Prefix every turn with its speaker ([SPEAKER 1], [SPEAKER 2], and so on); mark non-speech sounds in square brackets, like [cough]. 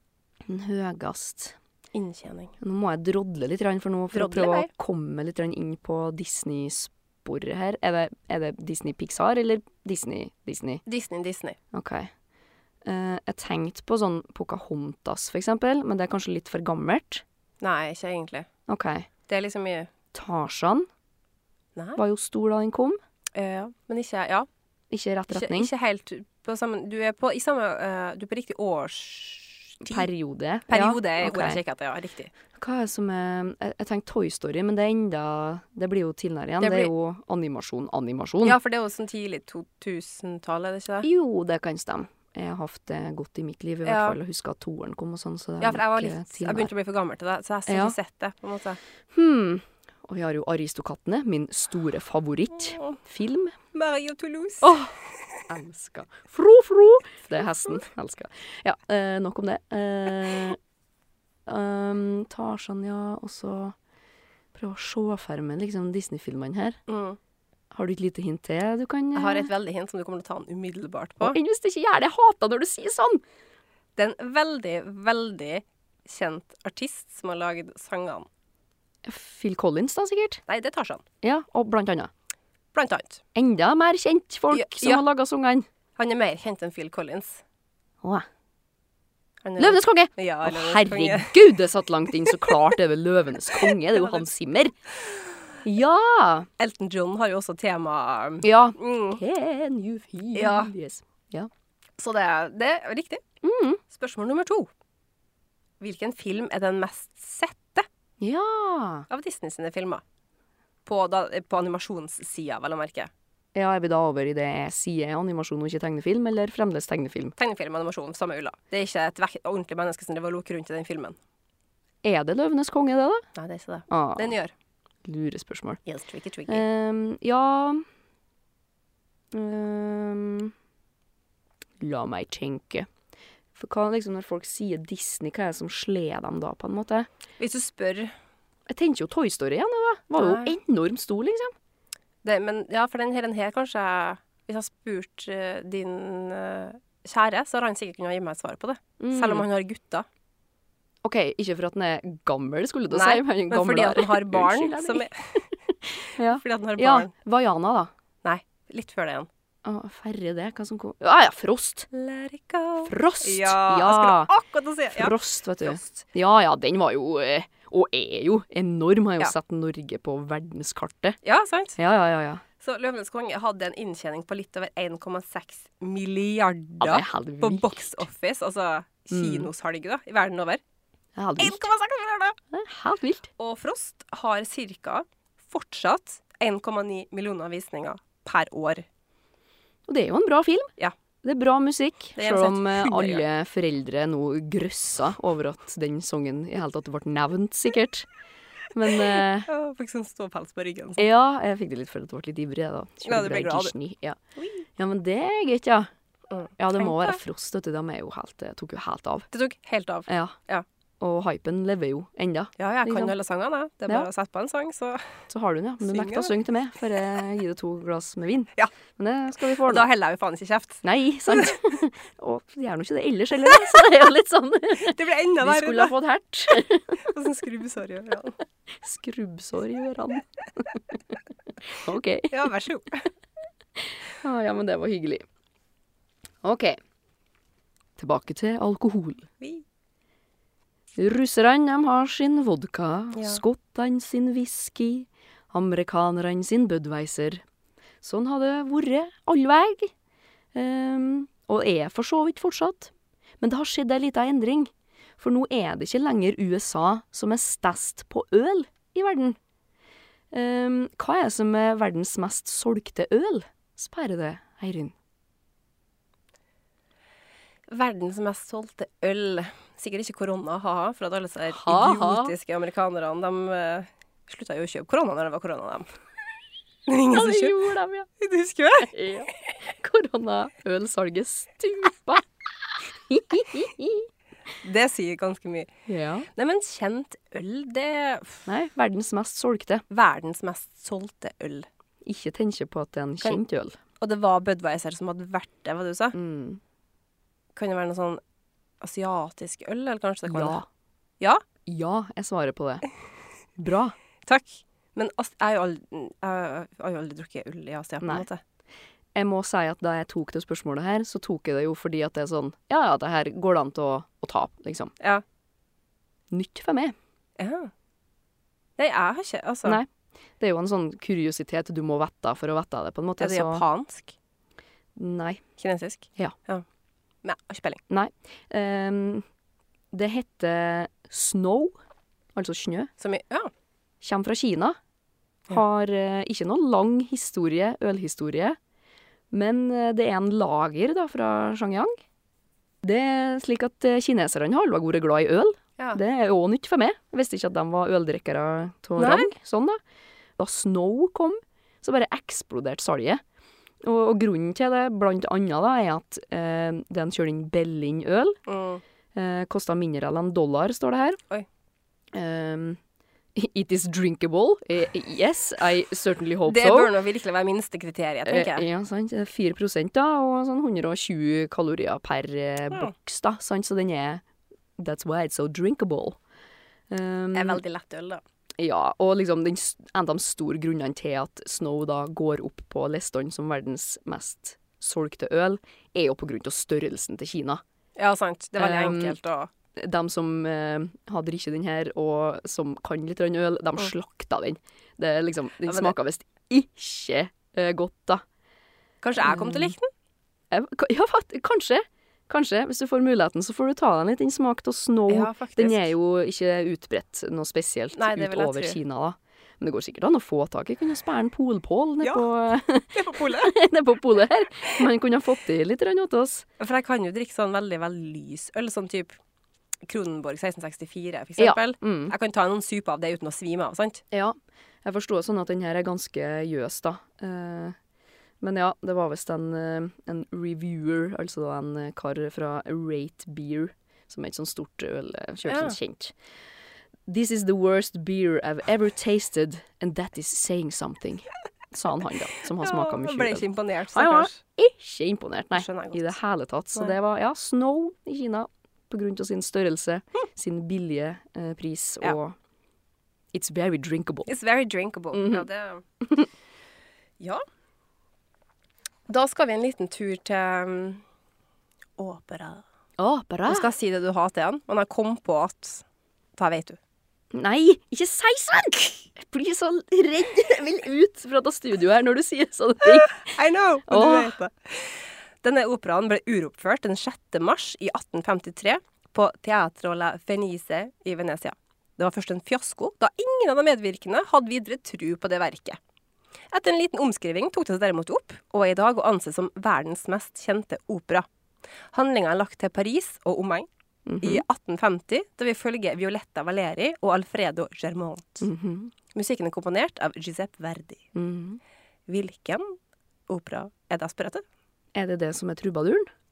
[SPEAKER 1] den høyest
[SPEAKER 2] Inntjening.
[SPEAKER 1] Nå må jeg drodle litt, grann, for nå for å
[SPEAKER 2] Drodle,
[SPEAKER 1] prøve
[SPEAKER 2] nei.
[SPEAKER 1] å komme litt grann inn på Disney-sporet her. Er det, er det Disney Pixar eller Disney Disney?
[SPEAKER 2] Disney, Disney.
[SPEAKER 1] OK. Eh, jeg tenkte på sånn Pocahontas, for eksempel, men det er kanskje litt for gammelt.
[SPEAKER 2] Nei, ikke egentlig.
[SPEAKER 1] OK.
[SPEAKER 2] Det er liksom mye
[SPEAKER 1] Tarzan
[SPEAKER 2] Nei.
[SPEAKER 1] var jo stor da den kom.
[SPEAKER 2] Eh, men ikke Ja.
[SPEAKER 1] Ikke i rett
[SPEAKER 2] Ikke,
[SPEAKER 1] retning.
[SPEAKER 2] ikke helt på samme Du er på, i samme, eh, du er på riktig årstid.
[SPEAKER 1] Periode.
[SPEAKER 2] Periode er ordet
[SPEAKER 1] Ja, ok.
[SPEAKER 2] jeg kikker etter, ja. Riktig.
[SPEAKER 1] Hva er det som er Jeg, jeg tenkte Toy Story, men det er enda Det blir jo tidligere igjen.
[SPEAKER 2] Det
[SPEAKER 1] Det, er jo animasjon, animasjon.
[SPEAKER 2] Ja, for det er jo sånn tidlig 2000-tallet, er det ikke det?
[SPEAKER 1] Jo, det kan stemme. Jeg har hatt det godt i mitt liv, i hvert
[SPEAKER 2] Ja.
[SPEAKER 1] fall. Jeg husker at toeren kom og sånn, så det er
[SPEAKER 2] Ja, for jeg, var
[SPEAKER 1] nok, eh,
[SPEAKER 2] litt, jeg
[SPEAKER 1] tidligere.
[SPEAKER 2] begynte å bli for gammel til det, så jeg har
[SPEAKER 1] Ja.
[SPEAKER 2] ikke sett det. på en måte.
[SPEAKER 1] Hmm. Og vi har jo Aristokattene, min store favorittfilm.
[SPEAKER 2] Mario Toulouse.
[SPEAKER 1] Åh, Elsker. Fro, fro! Det er hesten. Elsker. Ja, eh, nok om det. Eh, um, Tarzan, ja, og så Prøve å se for meg liksom, Disney-filmene her.
[SPEAKER 2] Mm.
[SPEAKER 1] Har du et lite hint til du kan
[SPEAKER 2] Jeg har et veldig hint som du kommer til å ta den umiddelbart på.
[SPEAKER 1] Enn hvis det ikke gjør det. Jeg hater når du sier sånn!
[SPEAKER 2] Det er en veldig, veldig kjent artist som har lagd sangene.
[SPEAKER 1] Phil Collins, da, sikkert.
[SPEAKER 2] Nei, det tar seg an.
[SPEAKER 1] Ja, og blant annet.
[SPEAKER 2] Blant annet.
[SPEAKER 1] Enda mer kjent folk
[SPEAKER 2] Ja,
[SPEAKER 1] som
[SPEAKER 2] ja.
[SPEAKER 1] har laga sangene.
[SPEAKER 2] Han er mer kjent enn Phil Collins.
[SPEAKER 1] Åh.
[SPEAKER 2] Han er-
[SPEAKER 1] Løvenes konge!
[SPEAKER 2] Ja,
[SPEAKER 1] Å,
[SPEAKER 2] Løvenes konge.
[SPEAKER 1] herregud, det satt langt inn, så klart det er vel Løvenes konge. Det er jo Hans Zimmer. Ja!
[SPEAKER 2] Elton John har jo også tema
[SPEAKER 1] Ja.
[SPEAKER 2] mm.
[SPEAKER 1] Can you feel
[SPEAKER 2] Ja.
[SPEAKER 1] yes.
[SPEAKER 2] Så det, er- det er riktig.
[SPEAKER 1] Mm.
[SPEAKER 2] Spørsmål nummer to. Hvilken film er den mest sette
[SPEAKER 1] Ja.
[SPEAKER 2] av Disney sine filmer? På, da, på animasjonssida, vel å merke.
[SPEAKER 1] Ja, er vi da over i det jeg sier animasjon og ikke tegnefilm, eller fremdeles tegnefilm?
[SPEAKER 2] Tegnefilm, animasjon, samme ulla. Det er ikke et vek- ordentlig menneske som driver og loker rundt i den filmen.
[SPEAKER 1] Er det Løvenes konge, det, da?
[SPEAKER 2] Nei, det er ikke det.
[SPEAKER 1] Ah,
[SPEAKER 2] Den gjør.
[SPEAKER 1] lurespørsmål.
[SPEAKER 2] Yes, tricky, tricky.
[SPEAKER 1] Um, Ehm, ja Ehm, la meg tenke. For hva, liksom, når folk sier Disney, hva er det som slår dem da, på en måte?
[SPEAKER 2] Eh, Hvis du spør
[SPEAKER 1] Jeg tenker jo Toy Story igjen, jeg, da. Var
[SPEAKER 2] Nei.
[SPEAKER 1] jo enormt stor, liksom.
[SPEAKER 2] det, men, Ja, for den her, den her kanskje jeg- Hvis jeg har spurt eh, din eh, kjære, så har han sikkert kunnet gi meg et svar på det.
[SPEAKER 1] Mm.
[SPEAKER 2] Selv om han har gutter.
[SPEAKER 1] OK, ikke for at den er gammel, skulle du
[SPEAKER 2] Nei,
[SPEAKER 1] si. Men,
[SPEAKER 2] Men fordi at han har barn
[SPEAKER 1] [laughs] Unnskyld, jeg
[SPEAKER 2] som
[SPEAKER 1] blir-
[SPEAKER 2] er
[SPEAKER 1] [laughs] Ja.
[SPEAKER 2] Fordi at han har
[SPEAKER 1] Ja,
[SPEAKER 2] barn.
[SPEAKER 1] Vaiana, da.
[SPEAKER 2] Litt før det igjen.
[SPEAKER 1] Å, Færre det, hva som kom Ja ja, Frost!
[SPEAKER 2] Let it go.
[SPEAKER 1] Frost!
[SPEAKER 2] Ja, jeg skulle akkurat å si det. Ja.
[SPEAKER 1] Frost, vet du.
[SPEAKER 2] Frost.
[SPEAKER 1] Ja ja, den var jo eh, Og er jo enorm. Har jo
[SPEAKER 2] Ja.
[SPEAKER 1] sett Norge på verdenskartet.
[SPEAKER 2] Ja, sant?
[SPEAKER 1] Ja, ja, ja. ja.
[SPEAKER 2] Så Løvenes konge hadde en inntjening på litt over 1,6
[SPEAKER 1] ja det
[SPEAKER 2] milliarder
[SPEAKER 1] er helt
[SPEAKER 2] på
[SPEAKER 1] vilt.
[SPEAKER 2] box office, altså kinosalget da, i verden over.
[SPEAKER 1] Det er helt vilt.
[SPEAKER 2] 1,6 milliarder!
[SPEAKER 1] Det er helt vilt.
[SPEAKER 2] Og Frost har ca. fortsatt 1,9 millioner visninger per år.
[SPEAKER 1] Og det er jo en bra film.
[SPEAKER 2] Ja.
[SPEAKER 1] Det er bra musikk,
[SPEAKER 2] [laughs] Det er
[SPEAKER 1] selv
[SPEAKER 2] en
[SPEAKER 1] om eh,
[SPEAKER 2] sett hundre
[SPEAKER 1] alle foreldre nå grøsser over at den sangen i hele tatt ble nevnt, sikkert. Men eh,
[SPEAKER 2] Jeg fikk sånn ståpels på ryggen. sånn.
[SPEAKER 1] ja, jeg fikk det litt for at det ble litt ivrig, jeg, da.
[SPEAKER 2] Ja, du ble glad, du.
[SPEAKER 1] Disney, ja.
[SPEAKER 2] Oi.
[SPEAKER 1] ja, men det er greit, ja.
[SPEAKER 2] Mm.
[SPEAKER 1] Ja, det
[SPEAKER 2] Tenk
[SPEAKER 1] må
[SPEAKER 2] det.
[SPEAKER 1] være Frost, vet du. De er jo helt, eh, tok jo helt av.
[SPEAKER 2] Det tok helt av.
[SPEAKER 1] Ja.
[SPEAKER 2] Ja.
[SPEAKER 1] Og hypen lever jo enda.
[SPEAKER 2] Ja, jeg
[SPEAKER 1] Ikke
[SPEAKER 2] kan
[SPEAKER 1] sant?
[SPEAKER 2] alle sangene. jeg. Det er
[SPEAKER 1] Liksom. Ja.
[SPEAKER 2] bare å sette på en sang, så
[SPEAKER 1] Så har du den, ja. Men du
[SPEAKER 2] Synger,
[SPEAKER 1] nekta
[SPEAKER 2] da.
[SPEAKER 1] å synge til meg før jeg gir deg to glass med vin.
[SPEAKER 2] Ja.
[SPEAKER 1] Men det skal vi få
[SPEAKER 2] Og da
[SPEAKER 1] ordna.
[SPEAKER 2] heller jeg jo faen ikke kjeft.
[SPEAKER 1] Nei, [laughs] sant. Og gjør nå ikke det ellers heller, så det er jo litt sånn
[SPEAKER 2] Det ble enda
[SPEAKER 1] Vi
[SPEAKER 2] verre.
[SPEAKER 1] skulle ha
[SPEAKER 2] da.
[SPEAKER 1] fått hert.
[SPEAKER 2] Og sånn skrubbsår i ørene.
[SPEAKER 1] Skrubbsår i [laughs] ørene. OK.
[SPEAKER 2] Ja, vær så god.
[SPEAKER 1] Å, ja, men det var hyggelig. OK. Tilbake til alkohol.
[SPEAKER 2] Vi-
[SPEAKER 1] Russerne de har sin vodka,
[SPEAKER 2] Ja.
[SPEAKER 1] skottene sin whisky, amerikanerne sin Budweiser. Sånn har det vært all vei, ehm, og er for så vidt fortsatt. Men det har skjedd ei lita endring, for nå er det ikke lenger USA som er størst på øl i verden. Ehm, hva er det som er verdens mest solgte øl? Sperrer det, Eirin.
[SPEAKER 2] Verdens mest solgte øl. Sikkert ikke korona, ha-ha, for at alle disse her
[SPEAKER 1] Ha, ha.
[SPEAKER 2] idiotiske amerikanerne, de eh, slutta jo å kjøpe korona når det var korona, dem. [laughs] Det er ingen som kjøper.
[SPEAKER 1] gjorde de, ja.
[SPEAKER 2] Du husker det?
[SPEAKER 1] [laughs] Ja. Koronaølsalget stupa.
[SPEAKER 2] Det sier ganske mye.
[SPEAKER 1] ja.
[SPEAKER 2] Nei, men kjent øl, det er
[SPEAKER 1] Nei, verdens mest solgte.
[SPEAKER 2] verdens mest solgte øl.
[SPEAKER 1] Ikke tenke på at det er en
[SPEAKER 2] Kan-
[SPEAKER 1] kjent øl.
[SPEAKER 2] Og det var Budweiser som hadde vært det, hva du sa?
[SPEAKER 1] Mm.
[SPEAKER 2] Kan det være noe sånn asiatisk øl, eller kanskje det kan
[SPEAKER 1] Ja.
[SPEAKER 2] Ja?
[SPEAKER 1] Ja, jeg svarer på
[SPEAKER 2] [laughs]
[SPEAKER 1] det. Bra.
[SPEAKER 2] Takk. Men as- jeg har jo aldri, jeg har jo aldri drukket øl i Asia, på en
[SPEAKER 1] Nei.
[SPEAKER 2] måte.
[SPEAKER 1] Jeg må si at da jeg tok det spørsmålet her, så tok jeg det jo fordi at det er sånn Ja, ja, det her går det an til å, å ta, liksom.
[SPEAKER 2] Ja.
[SPEAKER 1] Nytt for meg.
[SPEAKER 2] ja. Nei, jeg har ikke Altså,
[SPEAKER 1] Nei. Det er jo en sånn kuriositet du må vite for å vite det, på en måte.
[SPEAKER 2] er det
[SPEAKER 1] så-
[SPEAKER 2] japansk?
[SPEAKER 1] Nei.
[SPEAKER 2] Kinesisk?
[SPEAKER 1] Ja.
[SPEAKER 2] Men jeg har ikke peiling.
[SPEAKER 1] Ehm, det heter snow, altså snø.
[SPEAKER 2] Så mye Ja.
[SPEAKER 1] kommer fra Kina.
[SPEAKER 2] Ja.
[SPEAKER 1] Har eh, ikke noen lang historie, ølhistorie, men eh, det er en lager da, fra Shangyang. Det er slik at eh, kineserne har aldri vært glad i øl.
[SPEAKER 2] ja.
[SPEAKER 1] Det er òg nytt for meg. Jeg visste ikke at de var øldrikkere av
[SPEAKER 2] Nei.
[SPEAKER 1] rang. Sånn, da. Da Snow kom, så bare eksploderte salget. Og, og grunnen til det, blant annet, da, er at eh, den kjører inn Bellin-øl.
[SPEAKER 2] Mm.
[SPEAKER 1] Eh, Kosta mindre enn en dollar, står det her.
[SPEAKER 2] Oi.
[SPEAKER 1] Ehm, [laughs] it is drinkable. Eh, yes, I certainly hope
[SPEAKER 2] Det
[SPEAKER 1] so.
[SPEAKER 2] bør nå virkelig være minstekriteriet, tenker
[SPEAKER 1] Eh,
[SPEAKER 2] jeg.
[SPEAKER 1] ja, sant. Det er 4 da, og sånn 120 kalorier per eh,
[SPEAKER 2] Ja.
[SPEAKER 1] boks, da. Sant? Så den er That's why it's so drinkable. Ehm,
[SPEAKER 2] Det er veldig lett øl, da.
[SPEAKER 1] ja, og liksom den, s- en av de store grunnene til at Snow da går opp på listene som verdens mest solgte øl, er jo på grunn av størrelsen til Kina.
[SPEAKER 2] Ja, sant. Det er veldig
[SPEAKER 1] Um,
[SPEAKER 2] enkelt å
[SPEAKER 1] de som eh, har drikket den her, og som kan litt grann øl, de slakta den. Det er liksom, den
[SPEAKER 2] Mm. Ja, men det-
[SPEAKER 1] smaker visst ikke eh, godt, da.
[SPEAKER 2] Kanskje jeg kom til å like den?
[SPEAKER 1] Jeg, ka- ja, fakt- kanskje. Kanskje. Hvis du får muligheten, så får du ta den litt. Den smakte av snow.
[SPEAKER 2] Ja, faktisk.
[SPEAKER 1] den er jo ikke utbredt noe spesielt
[SPEAKER 2] Nei, det vil jeg
[SPEAKER 1] utover
[SPEAKER 2] tro.
[SPEAKER 1] Kina, da. Men det går sikkert an å få tak i. Kunne spære en polpål nede
[SPEAKER 2] Ja.
[SPEAKER 1] på,
[SPEAKER 2] [laughs]
[SPEAKER 1] [laughs]
[SPEAKER 2] Det er på polet.
[SPEAKER 1] ned på polet her. Man kunne ha fått i litt grann til oss.
[SPEAKER 2] For jeg kan jo drikke sånn veldig, veldig lys øl, sånn type Kronenborg 1664, for
[SPEAKER 1] Ja,
[SPEAKER 2] eksempel.
[SPEAKER 1] mm.
[SPEAKER 2] Jeg kan ta noen super av det uten å svime av, sant?
[SPEAKER 1] Ja, jeg forstår sånn at den her er ganske jøs, da. Eh, Men ja, det var visst en, eh, en reviewer, altså da en eh, kar fra Rate Beer, som er et sånt stort eh, ølkjøp
[SPEAKER 2] Ja.
[SPEAKER 1] som er kjent. This is the worst beer I've ever tasted, and that is saying something, sa han han da, som har smaka mye
[SPEAKER 2] Jeg ble
[SPEAKER 1] øl.
[SPEAKER 2] ikke imponert,
[SPEAKER 1] Nei, ja.
[SPEAKER 2] stakkars.
[SPEAKER 1] Ikke imponert, nei,
[SPEAKER 2] Skjønner jeg godt.
[SPEAKER 1] i det hele tatt. Så
[SPEAKER 2] Nei.
[SPEAKER 1] det var, ja, snow i Kina, på grunn av sin størrelse, sin billige eh, pris,
[SPEAKER 2] Hm. Ja.
[SPEAKER 1] og it's very drinkable.
[SPEAKER 2] It's very drinkable.
[SPEAKER 1] Mhm.
[SPEAKER 2] Ja, det Ja. Da skal vi en liten tur til um, opera.
[SPEAKER 1] Å, bra.
[SPEAKER 2] Du skal si det du har til han, men jeg kom på at Da vet du.
[SPEAKER 1] Nei, ikke si sånn! Jeg blir så redd. Jeg vil ut fra det studioet her når du sier sånne ting.
[SPEAKER 2] I know! Men
[SPEAKER 1] Åh.
[SPEAKER 2] du vet det. Denne operaen ble uroppført den 6. mars i 1853 på Teatro la Fenice i Venezia. Det var først en fiasko, da ingen av de medvirkende hadde videre tru på det verket. Etter en liten omskriving tok det seg derimot opp, og er i dag å anse som verdens mest kjente opera. Handlinga er lagt til Paris og omegn i 1850, da vi følger Violetta Valeri og Alfredo Germont.
[SPEAKER 1] Mhm.
[SPEAKER 2] Musikken er komponert av Giuseppe Verdi.
[SPEAKER 1] Mhm.
[SPEAKER 2] Hvilken opera er det aspirert til?
[SPEAKER 1] Er det det som er trubaduren?